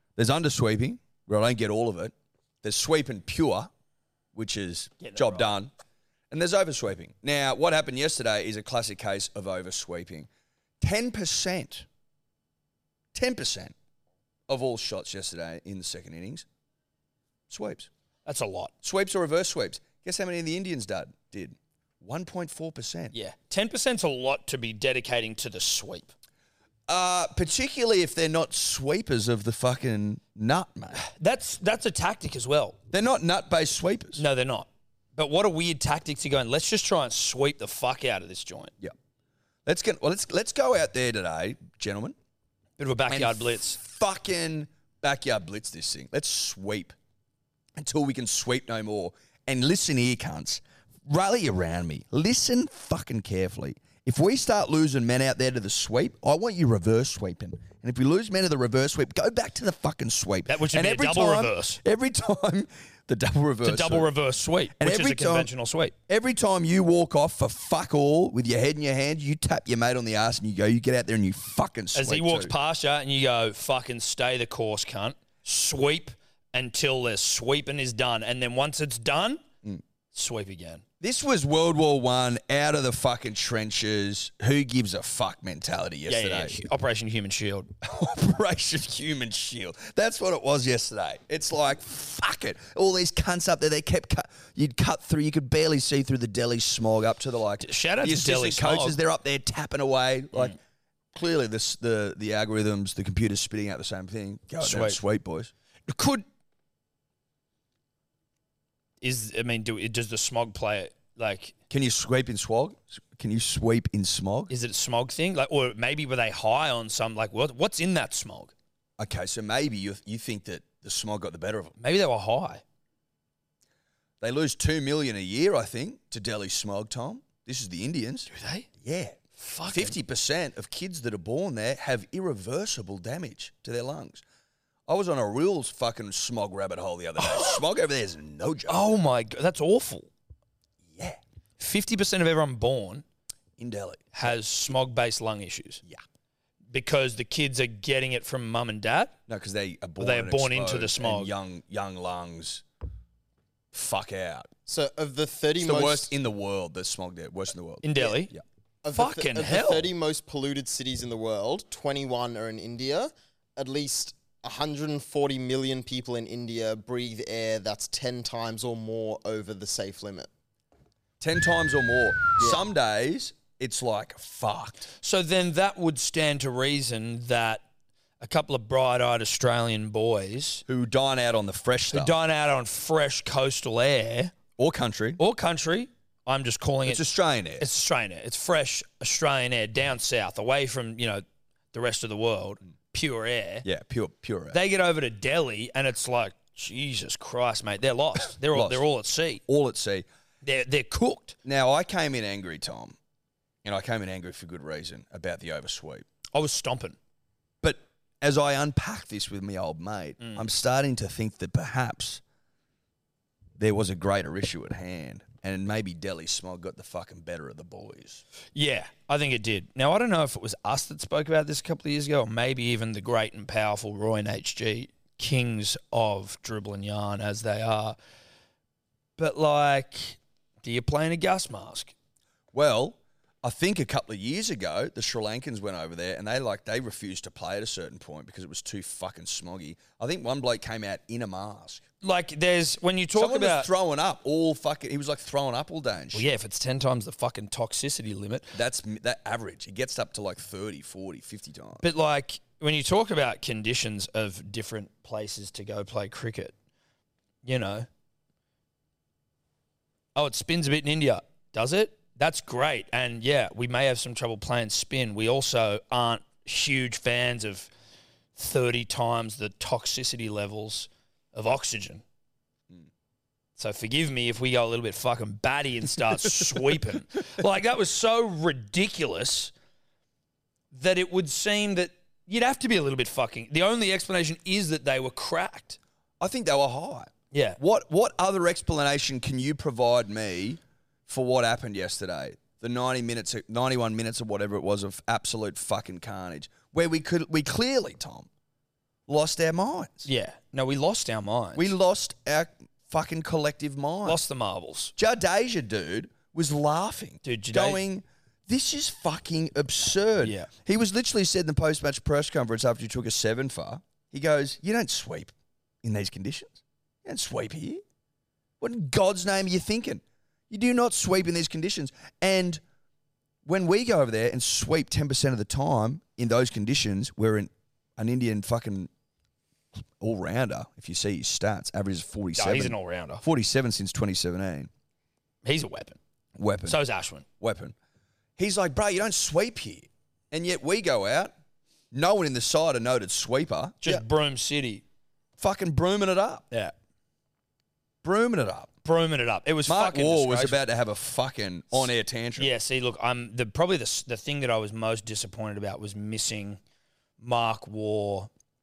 There's undersweeping, where I don't get all of it. There's sweeping pure, which is Getting it job right. done. And there's oversweeping. Now, what happened yesterday is a classic case of oversweeping. 10%, 10% of all shots yesterday in the second innings, sweeps. That's a lot. Sweeps or reverse sweeps. Guess how many of the Indians did? Did 1.4%. Yeah, ten percent's a lot to be dedicating to the sweep. Uh, particularly if they're not sweepers of the fucking nut, mate. That's that's a tactic as well. They're not nut-based sweepers. No, they're not. But what a weird tactic to go in. Let's just try and sweep the fuck out of this joint. Yeah. Let's get well, let's let's go out there today, gentlemen, Bit of a backyard blitz. Fucking backyard blitz this thing. Let's sweep until we can sweep no more. And listen here, cunts. Rally around me. Listen fucking carefully. If we start losing men out there to the sweep, I want you reverse sweeping. And if we lose men to the reverse sweep, go back to the fucking sweep. That would should and be a double time, reverse. Every time, the double reverse. It's a double sweep. reverse sweep, And which is every a time- conventional sweep. Every time you walk off for fuck all with your head in your hand, you tap your mate on the ass and you go, you get out there and you fucking sweep. As he walks too. past you and you go, fucking stay the course, cunt. Sweep until their sweeping is done. And then once it's done, Mm. sweep again. This was World War One out of the fucking trenches. Who gives a fuck mentality Yeah, yeah, yesterday? yeah. Operation Human Shield. Operation Human Shield. That's what it was yesterday. It's like fuck it. All these cunts up there. They kept cut. You'd cut through. You could barely see through the Delhi smog up to the like. Shout out the to Delhi assistant coaches. smog. They're up there tapping away like. Clearly, this the the algorithms, the computer's spitting out the same thing. Go sweet, Sweet. sweet boys. Could. Is, I mean, do does the smog play it? Like, Can you sweep in swag? Can you sweep in smog? is it a smog thing? Like, or maybe were they high on some, like, what, what's in that smog? Okay, so maybe you you think that the smog got the better of them. Maybe they were high. They lose two million a year, I think, to Delhi smog. Tom, this is the Indians. Do they? Yeah, Fuck. fifty percent of kids that are born there have irreversible damage to their lungs. I was on a real fucking smog rabbit hole the other day. smog over there is no joke. Oh my god, that's awful. yeah, Fifty percent of everyone born in Delhi. has smog-based lung issues. Yeah. because the kids are getting it from mum and dad. No, because they are born. They are and born into the smog. exposed and young, young lungs. Fuck out. So of the thirty It's the most worst in the world. The smog there, worst in the world. In Delhi? Yeah. of the th- Fucking of hell. the thirty most polluted cities in the world, twenty-one are in India. At least hundred and forty million people in India breathe air that's ten times or more over the safe limit. 10 times or more. Some days it's like fucked. So then that would stand to reason that a couple of bright-eyed Australian boys Who dine out on the fresh who stuff dine out on fresh coastal air or country. or country, I'm just calling It's it Australian air. it's Australian air. It's fresh Australian air down south, away from you know the rest of the world, Mm. pure air. yeah, pure pure air. They get over to Delhi and it's like Jesus Christ, mate, they're lost. They're all Lost. they're all at sea. All at sea. They're they're cooked. Now I came in angry, Tom. And I came in angry for good reason about the oversweep. I was stomping. But as I unpack this with my old mate, Mm. I'm starting to think that perhaps there was a greater issue at hand. And maybe Delhi smog got the fucking better of the boys. Yeah, I think it did. Now I don't know if it was us that spoke about this a couple of years ago, or maybe even the great and powerful Roy and HG, kings of dribble and yarn as they are. But like, do you play in a gas mask? Well, I think a couple of years ago, the Sri Lankans went over there and they like they refused to play at a certain point because it was too fucking smoggy. I think one bloke came out in a mask. Like, there's when you talk Someone about was throwing up all fucking. He was like throwing up all day and shit. well, yeah, if it's ten times the fucking toxicity limit, That's m- that average. It gets up to like 30, 40, 50 times. But like when you talk about conditions of different places to go play cricket, you know. Oh, it spins a bit in India, does it? That's great. And yeah, we may have some trouble playing spin. We also aren't huge fans of 30 times the toxicity levels of oxygen. So forgive me if we go a little bit fucking batty and start sweeping. Like that was so ridiculous that it would seem that you'd have to be a little bit fucking. The only explanation is that they were cracked. I think they were high. Yeah. What what other explanation can you provide me for what happened yesterday? The 90 minutes, 91 minutes or whatever it was of absolute fucking carnage where we could we clearly, Tom, lost our minds. Yeah. No, we lost our minds. We lost our fucking collective mind. lost the marbles. Jadeja, dude, was laughing. Dude, Jade- going, this is fucking absurd. Yeah. He was literally said in the post match press conference after you took a seven far, he goes, You don't sweep in these conditions. You don't sweep here. What in God's name are you thinking? You do not sweep in these conditions. And when we go over there and sweep 10% of the time in those conditions, we're in an Indian fucking all rounder. If you see his stats, average is No, 47. he's an all rounder. 47 since 2017. He's a weapon. Weapon. So is Ashwin. weapon. He's like, bro, you don't sweep here. And yet we go out No one in the side a noted sweeper. Just Broome City. Fucking brooming it up. Yeah. Brooming it up. Brooming it up. It was Mark fucking War was disgraceful. about to have a fucking on air tantrum. Yeah, see, look, I'm the probably the s- the thing that I was most disappointed about was missing Mark War,